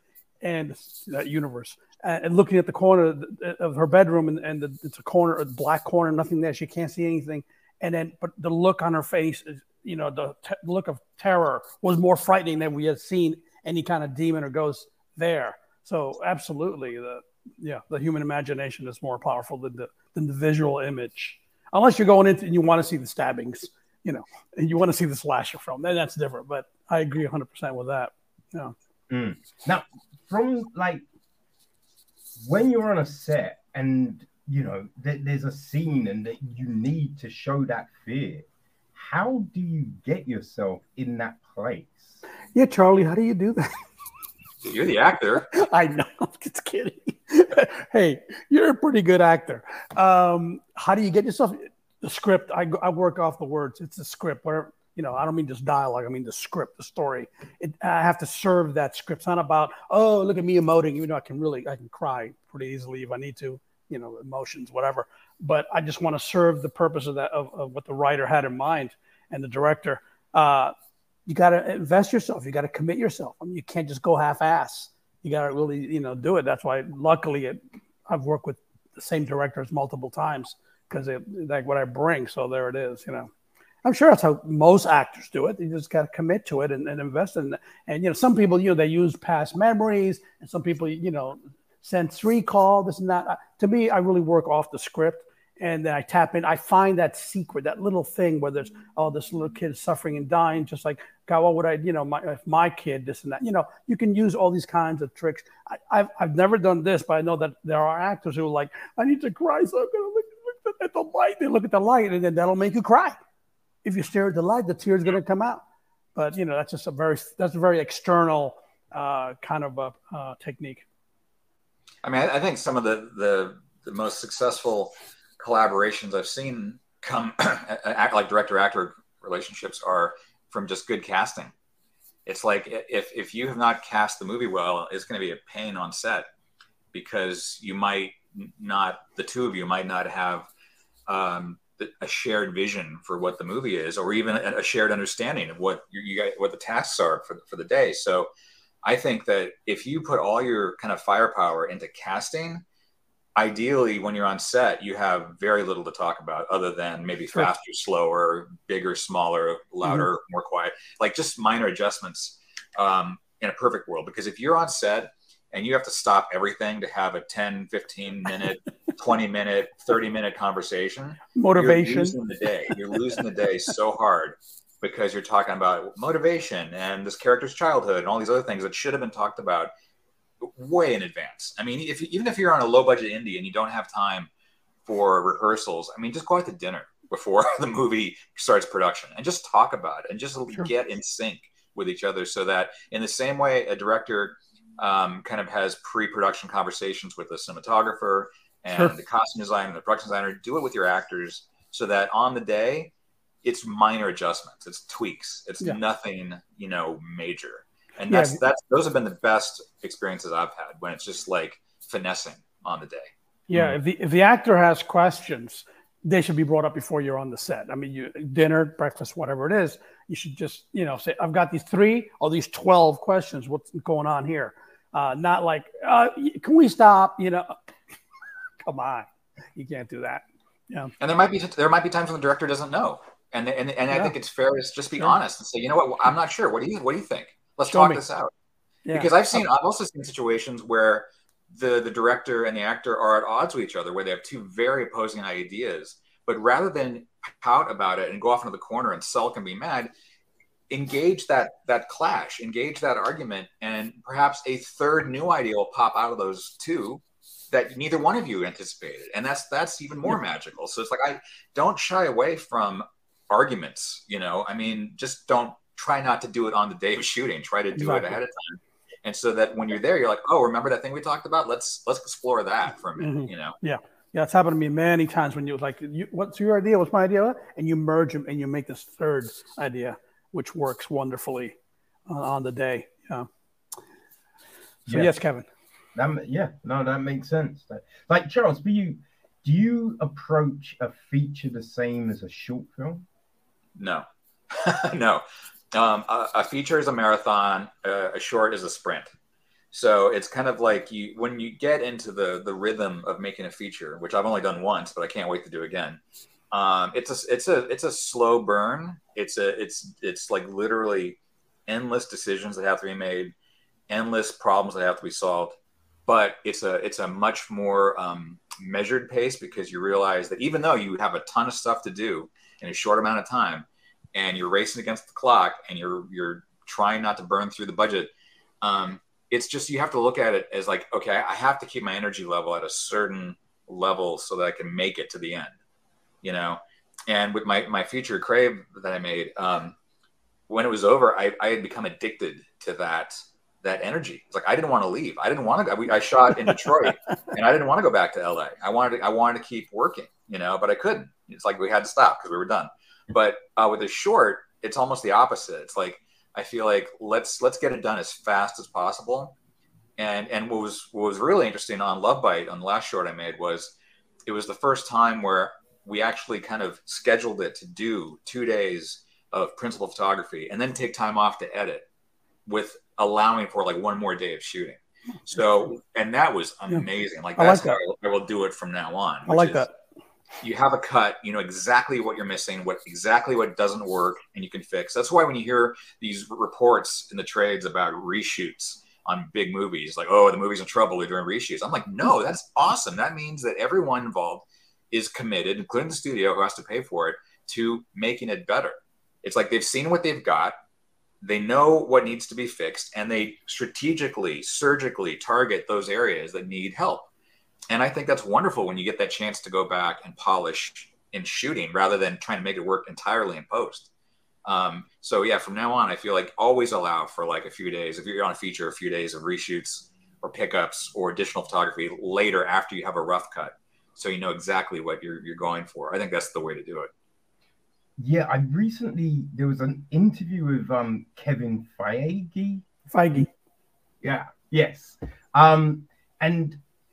and that universe and looking at the corner of her bedroom, and, and the, it's a corner, a black corner, nothing there. She can't see anything. And then, but the look on her face, is, you know, the te- look of terror was more frightening than we had seen any kind of demon or ghost there. So, absolutely, the yeah, the human imagination is more powerful than the than the visual image. Unless you're going into and you want to see the stabbings, you know, and you want to see the slasher film, then that's different. But I agree 100 percent with that. Yeah. Mm. Now, from like when you're on a set and you know th- there's a scene and that you need to show that fear how do you get yourself in that place? Yeah charlie how do you do that? You're the actor. I know i'm just kidding. Hey you're a pretty good actor. Um, how do you get yourself the script I, I work off the words it's the script whatever you know, I don't mean just dialogue. I mean the script, the story. It, I have to serve that script. It's not about, oh, look at me emoting. You know, I can really, I can cry pretty easily if I need to. You know, emotions, whatever. But I just want to serve the purpose of that, of, of what the writer had in mind and the director. Uh, you got to invest yourself. You got to commit yourself. I mean, you can't just go half-ass. You got to really, you know, do it. That's why, luckily, it, I've worked with the same directors multiple times because like what I bring. So there it is. You know. I'm sure that's how most actors do it. You just got to commit to it and, and invest in it. And, you know, some people, you know, they use past memories and some people, you know, sense recall, this and that. To me, I really work off the script and then I tap in. I find that secret, that little thing where there's, oh, this little kid is suffering and dying, just like, God, what would I, you know, my, if my kid, this and that. You know, you can use all these kinds of tricks. I, have I've never done this, but I know that there are actors who are like, I need to cry, so I'm going to look, look at the light. They look at the light and then that'll make you cry if you stare at the light, the tear's are going to come out. But you know, that's just a very that's a very external uh, kind of a uh, technique. I mean, I, I think some of the, the, the most successful collaborations I've seen come act like director actor relationships are from just good casting. It's like if if you have not cast the movie well, it's going to be a pain on set because you might not the two of you might not have um, a shared vision for what the movie is, or even a shared understanding of what you, you what the tasks are for, for the day. So I think that if you put all your kind of firepower into casting, ideally when you're on set, you have very little to talk about other than maybe faster, slower, bigger, smaller, louder, mm-hmm. more quiet, like just minor adjustments um, in a perfect world. Because if you're on set and you have to stop everything to have a 10 15 minute 20 minute 30 minute conversation motivation. you're losing the day. You're losing the day so hard because you're talking about motivation and this character's childhood and all these other things that should have been talked about way in advance. I mean if even if you're on a low budget indie and you don't have time for rehearsals i mean just go out to dinner before the movie starts production and just talk about it and just sure. get in sync with each other so that in the same way a director um, kind of has pre-production conversations with a cinematographer and sure. the costume designer and the production designer. Do it with your actors so that on the day, it's minor adjustments, it's tweaks, it's yeah. nothing you know major. And that's yeah. that's those have been the best experiences I've had when it's just like finessing on the day. Yeah, mm. if the if the actor has questions, they should be brought up before you're on the set. I mean, you dinner, breakfast, whatever it is, you should just you know say, "I've got these three or these twelve questions. What's going on here?" Uh, not like, uh, can we stop? You know, come on, you can't do that. Yeah. And there might be there might be times when the director doesn't know, and and and I think it's fair to just be sure. honest and say, you know what, I'm not sure. What do you what do you think? Let's Show talk me. this out. Yeah. Because I've seen I've also seen situations where the the director and the actor are at odds with each other, where they have two very opposing ideas. But rather than pout about it and go off into the corner and sulk and be mad, engage that that clash, engage that argument, and perhaps a third new idea will pop out of those two that neither one of you anticipated, and that's that's even more magical. So it's like I don't shy away from arguments. You know, I mean, just don't try not to do it on the day of shooting. Try to do exactly. it ahead of time and so that when you're there, you're like, oh, remember that thing we talked about? Let's let's explore that for a minute. Mm-hmm. You know? Yeah, yeah. It's happened to me many times when you like, you, what's your idea? What's my idea? And you merge them and you make this third idea, which works wonderfully uh, on the day. Yeah. So yeah. yes, Kevin. That, yeah, no, that makes sense. Like Charles, for you, do you approach a feature the same as a short film? No, no. Um, a, a, feature is a marathon, uh, a short is a sprint. So it's kind of like you when you get into the the rhythm of making a feature, which I've only done once, but I can't wait to do again. Um, it's a it's a it's a slow burn. It's a it's it's like literally endless decisions that have to be made, endless problems that have to be solved. But it's a it's a much more um, measured pace because you realize that even though you have a ton of stuff to do in a short amount of time, and you're racing against the clock and you're you're trying not to burn through the budget um, it's just you have to look at it as like okay i have to keep my energy level at a certain level so that i can make it to the end you know? And with my my feature crave that i made um, when it was over I, I had become addicted to that that energy. It's like i didn't want to leave. I didn't want to go i shot in detroit and i didn't want to go back to la i wanted to, i wanted to keep working you know but i couldn't. It's like we had to stop because we were done. But uh, with a short, it's almost the opposite. It's like I feel like let's let's get it done as fast as possible. And and what was what was really interesting on Love Bite on the last short I made was it was the first time where we actually kind of scheduled it to do two days of principal photography and then take time off to edit with allowing for like one more day of shooting. So, and that was amazing. Like that's I like that. how I will do it from now on. I like is, that you have a cut you know exactly what you're missing what exactly what doesn't work and you can fix that's why when you hear these reports in the trades about reshoots on big movies like oh the movie's in trouble they're doing reshoots i'm like no mm-hmm. that's awesome that means that everyone involved is committed including the studio who has to pay for it to making it better it's like they've seen what they've got they know what needs to be fixed and they strategically surgically target those areas that need help and I think that's wonderful when you get that chance to go back and polish in shooting rather than trying to make it work entirely in post. Um, so yeah, from now on, I feel like always allow for like a few days. If you're on a feature, a few days of reshoots or pickups or additional photography later after you have a rough cut, so you know exactly what you're you're going for. I think that's the way to do it. Yeah, I recently there was an interview with um Kevin Feige. Feige. Yeah. Yes. Um, and